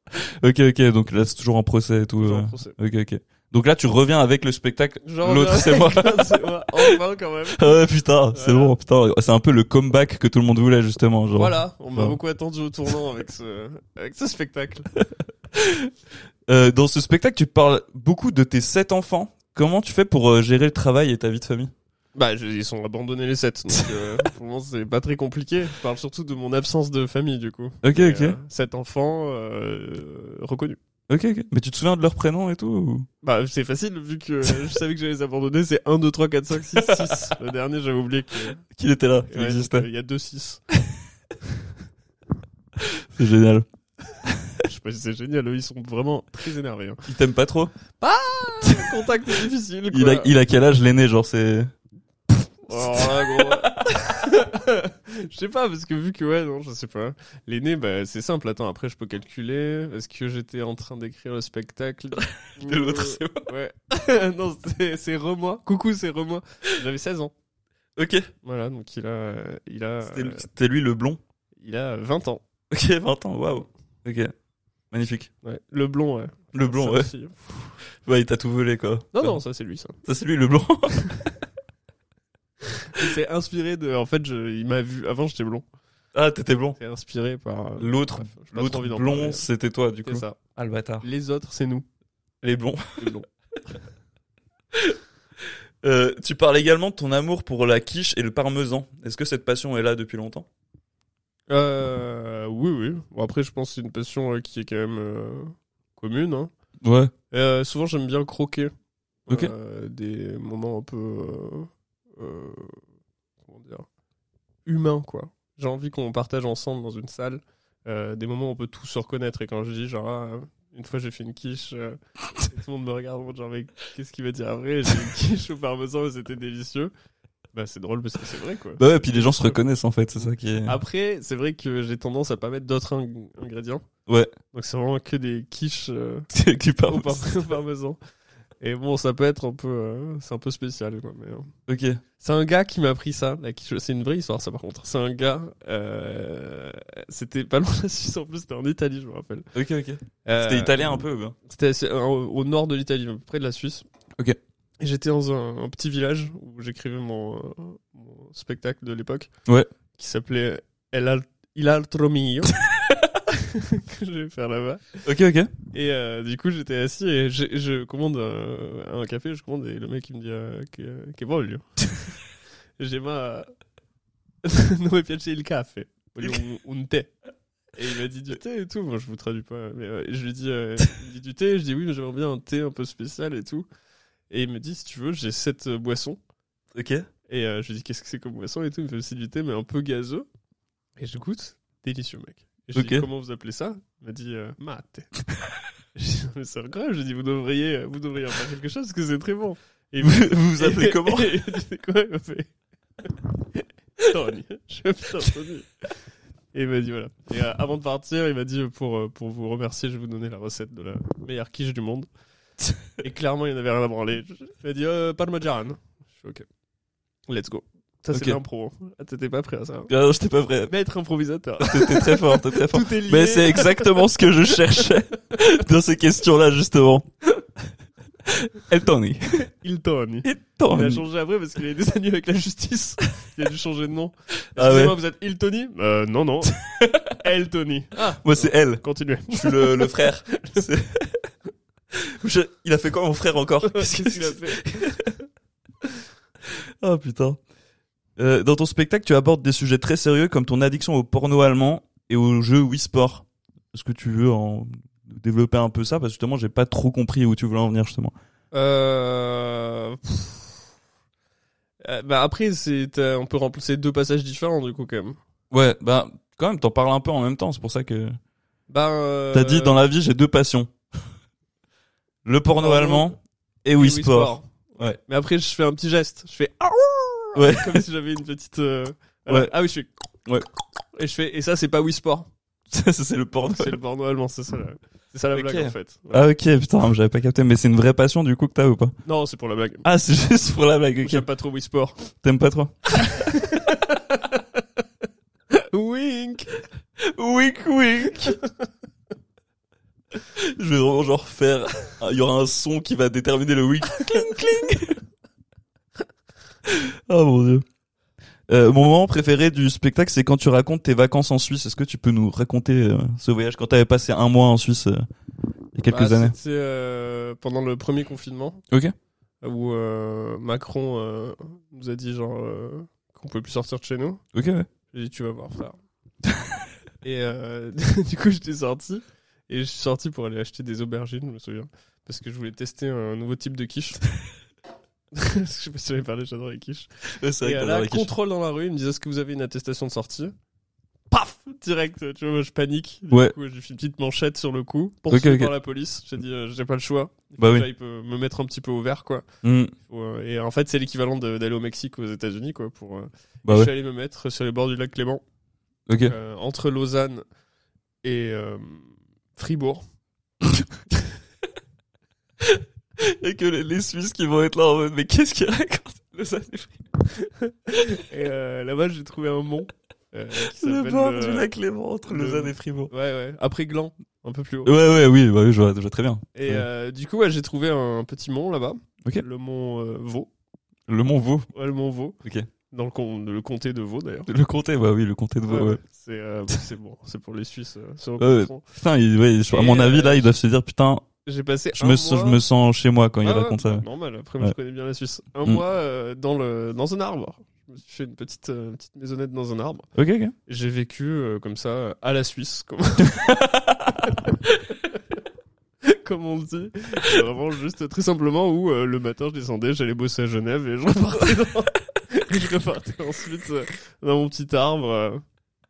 Ok, ok. Donc là, c'est toujours en procès et tout. Genre, euh. pour ça. Ok, ok. Donc là, tu reviens avec le spectacle, Genre, l'autre, euh, c'est moi. c'est moi. Enfin quand même. Ah ouais, putain, c'est Voilà. bon, putain. C'est un peu le comeback que tout le monde voulait, justement. Genre. Voilà, on m'a Bon. beaucoup attendu au tournant avec ce, avec ce spectacle. Euh, dans ce spectacle, tu parles beaucoup de tes sept enfants. Comment tu fais pour euh, gérer le travail et ta vie de famille Bah je- ils sont abandonnés les 7, donc euh, pour le moment c'est pas très compliqué. Je parle surtout de mon absence de famille du coup. Ok, Mais, ok. euh, sept enfants euh, reconnus. Ok, ok. Mais tu te souviens de leur prénom et tout ou- Bah, c'est facile, vu que euh, je savais que j'allais les abandonner, c'est 1, 2, 3, 4, 5, 6, 6. Le dernier, j'avais oublié qu'il Qu'il était là, qu'il ouais, existait. Il y a 2, 6. C'est génial. Je sais pas si c'est génial, eux, ils sont vraiment très énervés. hein. Il t'aime pas trop Le contact est difficile, quoi. il a, il a quel âge l'aîné Genre, c'est. Alors là, gros. je sais pas, parce que vu que, ouais, non, je sais pas. L'aîné, bah, c'est simple. Attends, après, je peux calculer. Est-ce que j'étais en train d'écrire le spectacle Euh, De l'autre, c'est Ouais. non, c'est- c'est Remois. Coucou, c'est Remois. J'avais 16 ans. Ok. Voilà, donc il a, euh, il a, C'était euh, lui- C'était lui le blond. il a 20 ans. Ok, 20 ans, waouh. Ok. Magnifique. Ouais. Le blond, ouais. Le blond, Ça ouais. aussi. Ouais, il t'a tout volé, quoi. Non, non, ça c'est lui, ça. Ça, c'est lui le blond. Il s'est inspiré de. En fait, je- il m'a vu. Avant, j'étais blond. ah, t'étais blond. C'est inspiré par. euh, L'autre, bref, j'ai pas trop l'autre envie d'en blond, parler. c'était toi, du coup. C'est ça. Ah, le bâtard. Les autres, c'est nous. Les blonds. Les blonds. Euh, tu parles également de ton amour pour la quiche et le parmesan. Est-ce que cette passion est là depuis longtemps Euh, oui, oui. Bon, après, je pense que c'est une passion euh, qui est quand même euh, commune. hein. Ouais. Euh, souvent, j'aime bien croquer. Ok. Euh, des moments un peu. euh, euh, comment dire Humains, quoi. J'ai envie qu'on partage ensemble dans une salle euh, des moments où on peut tous se reconnaître. Et quand je dis, genre, ah, une fois j'ai fait une quiche, euh, et tout le monde me regarde, en mode, genre, mais qu'est-ce qu'il va dire après J'ai une quiche au parmesan et c'était délicieux. Bah, c'est drôle parce que c'est vrai, quoi. Bah ouais, et puis les gens se reconnaissent en fait, c'est ça qui est. Ah. Après, c'est vrai que j'ai tendance à pas mettre d'autres ing- ingrédients. Ouais. Donc c'est vraiment que des quiches euh, C'est avec du au parmesan. par- au parmesan. Et bon, ça peut être un peu, euh, c'est un peu spécial. Quoi, mais, euh. Ok. C'est un gars qui m'a appris ça. La quiche, c'est une vraie histoire, ça par contre. C'est un gars. euh, C'était pas loin de la Suisse en plus. C'était en Italie, je me rappelle. Ok, ok. Euh, C'était italien un peu, quoi. C'était assez- euh, au nord de l'Italie, près de la Suisse. Ok. Et j'étais dans un, un petit village où j'écrivais mon, euh, mon spectacle de l'époque. Ouais. Qui s'appelait El Al- Il Altro Mio. que je vais faire là-bas. Ok, ok. Et euh, du coup, j'étais assis et j'ai- je commande euh, un café. Je commande et le mec il me dit euh, que, que voglio. J'ai ma. non, mais piace il café. Un, un thé. Et il m'a dit du thé et tout. Moi, je vous traduis pas. Mais euh, je lui dis, euh, il me dit du thé. Je dis oui, mais j'aimerais bien un thé un peu spécial et tout. Et il me dit, si tu veux, j'ai cette euh, boisson. Ok. Et euh, je lui dis, qu'est-ce que c'est comme boisson et tout. Il me fait aussi du thé, mais un peu gazeux. Et je goûte, délicieux, mec. Et je lui Ok. dis, comment vous appelez ça Il m'a dit, euh, mate. je dis, mais c'est incroyable. Je lui dis, vous devriez, euh, vous devriez en faire quelque chose parce que c'est très bon. Et Vous vous vous appelez Et- comment et Il me dit, quoi Il m'a fait, Tony. Je me putain, Tony. Et il m'a dit, voilà. Et euh, avant de partir, il m'a dit, pour, euh, pour vous remercier, je vais vous donner la recette de la meilleure quiche du monde. Et clairement, il n'avait rien à branler. Il m'a dit, euh, parmigiano. Je fais, ok. Let's go. Ça, Ok. c'est l'impro. hein. Ah, T'étais pas prêt à ça. hein. Ah, non, j'étais pas vrai. Maître improvisateur. T'es très fort, t'es très fort. Tout est lié. Mais c'est exactement ce que je cherchais dans ces questions-là, justement. El Tony. Il tourne. El Il a Tony. changé après parce qu'il est des années avec la justice. Il a dû changer de nom. Ah Excusez-moi, ouais. vous êtes Il Tony Euh, non, non. El Tony. Ah, Moi, c'est elle. continuez. Je suis le, le frère. C'est- Je- Il a fait quoi, mon frère, encore Qu'est-ce qu'il a fait Ah putain. Euh, dans ton spectacle, tu abordes des sujets très sérieux comme ton addiction au porno allemand et au jeu Wii Sport. Est-ce que tu veux en développer un peu ça Parce que justement, j'ai pas trop compris où tu voulais en venir justement. Euh. pff. Euh, Bah après, c'est, euh, on peut remplacer deux passages différents du coup quand même. Ouais, bah quand même, t'en parles un peu en même temps. C'est pour ça que Bah, euh, t'as dit dans la vie, j'ai deux passions le porno Porno allemand et oui, Wii Sport. Ouais. Mais après, je fais un petit geste. Je fais Ah ouh Ouais. comme si j'avais une petite. euh, voilà. Ouais. Ah oui, je fais. Ouais. Et je fais. Et ça, c'est pas Wii Sport. Ça, c'est le porno. C'est le porno allemand, c'est ça. la- C'est ça la Ok. blague en fait. Ouais. Ah ok, putain, j'avais pas capté. Mais c'est une vraie passion du coup que t'as ou pas Non, c'est pour la blague. Ah, c'est juste pour la blague. J'aime Ok, pas trop Wii Sport. t'aimes pas trop Wink. Wink wink. Je vais vraiment genre faire. Il y aura un son qui va déterminer le wink. Cling cling. oh mon dieu. Euh, mon moment préféré du spectacle, c'est quand tu racontes tes vacances en Suisse. Est-ce que tu peux nous raconter euh, ce voyage quand t'avais passé un mois en Suisse euh, il y a quelques Bah, années C'était euh, pendant le premier confinement. Ok. Où euh, Macron euh, nous a dit genre euh, qu'on pouvait plus sortir de chez nous. Ok. Ouais. J'ai dit tu vas voir frère. et euh, du coup j'étais sorti Et je suis sorti pour aller acheter des aubergines, je me souviens. Parce que je voulais tester un nouveau type de quiche. je sais pas si j'avais parlé, j'adore les quiches. C'est Et vrai que là, t'adores les quiches. contrôle dans la rue, il me disait est-ce que vous avez une attestation de sortie Paf Direct, tu vois, moi, je panique. Du Ouais. coup, j'ai fait une petite manchette sur le cou, Ok, poursuivi ok. par la police. J'ai dit, euh, j'ai pas le choix. Il faut Bah que oui. j'aille, euh, me mettre un petit peu au vert, quoi. Mm. Faut, euh, Et en fait, c'est l'équivalent de- d'aller au Mexique aux États-Unis, quoi. Pour, euh, Bah je ouais. suis allé me mettre sur les bords du lac Clément, Ok. euh, entre Lausanne et euh, Fribourg. Et que les, les Suisses qui vont être là en mode, mais qu'est-ce qu'ils racontent Le Zan- Et euh, là-bas, j'ai trouvé un mont. euh, qui s'appelle, Le bord euh, du lac Léman entre le- Lausanne et Fribourg. Ouais, ouais. Après Gland, un peu plus haut. Ouais, ouais, oui, bah oui, je vois, je vois très bien. Et Ouais. euh, du coup, ouais, j'ai trouvé un petit mont là-bas. Ok. Le mont euh, Vaux. Le Mont Vaux. Ouais, le mont Vaux. Ok. Dans le, com- le comté de Vaud, d'ailleurs. Le comté, bah oui, le comté de Vaud. ouais. C'est euh, c'est bon, c'est pour les Suisses. euh, c'est Ouais, ouais. reconnaissant. Putain, ils- ouais, sur- à Et, mon avis, euh, là, ils doivent se dire, putain, J'ai passé je un me, sens, mois- je me sens chez moi quand ils Ah ouais, racontent ça. bah, Normal, après moi Ouais. je connais bien la Suisse. Un Mm. mois euh, dans, le, dans un arbre. Je me suis fait une petite, euh, petite maisonnette dans un arbre. Ok, ok. J'ai vécu euh, comme ça à la Suisse, comme, comme on dit. C'est Vraiment juste très simplement où euh, le matin je descendais, j'allais bosser à Genève et je repartais, dans- je repartais ensuite euh, dans mon petit arbre. euh.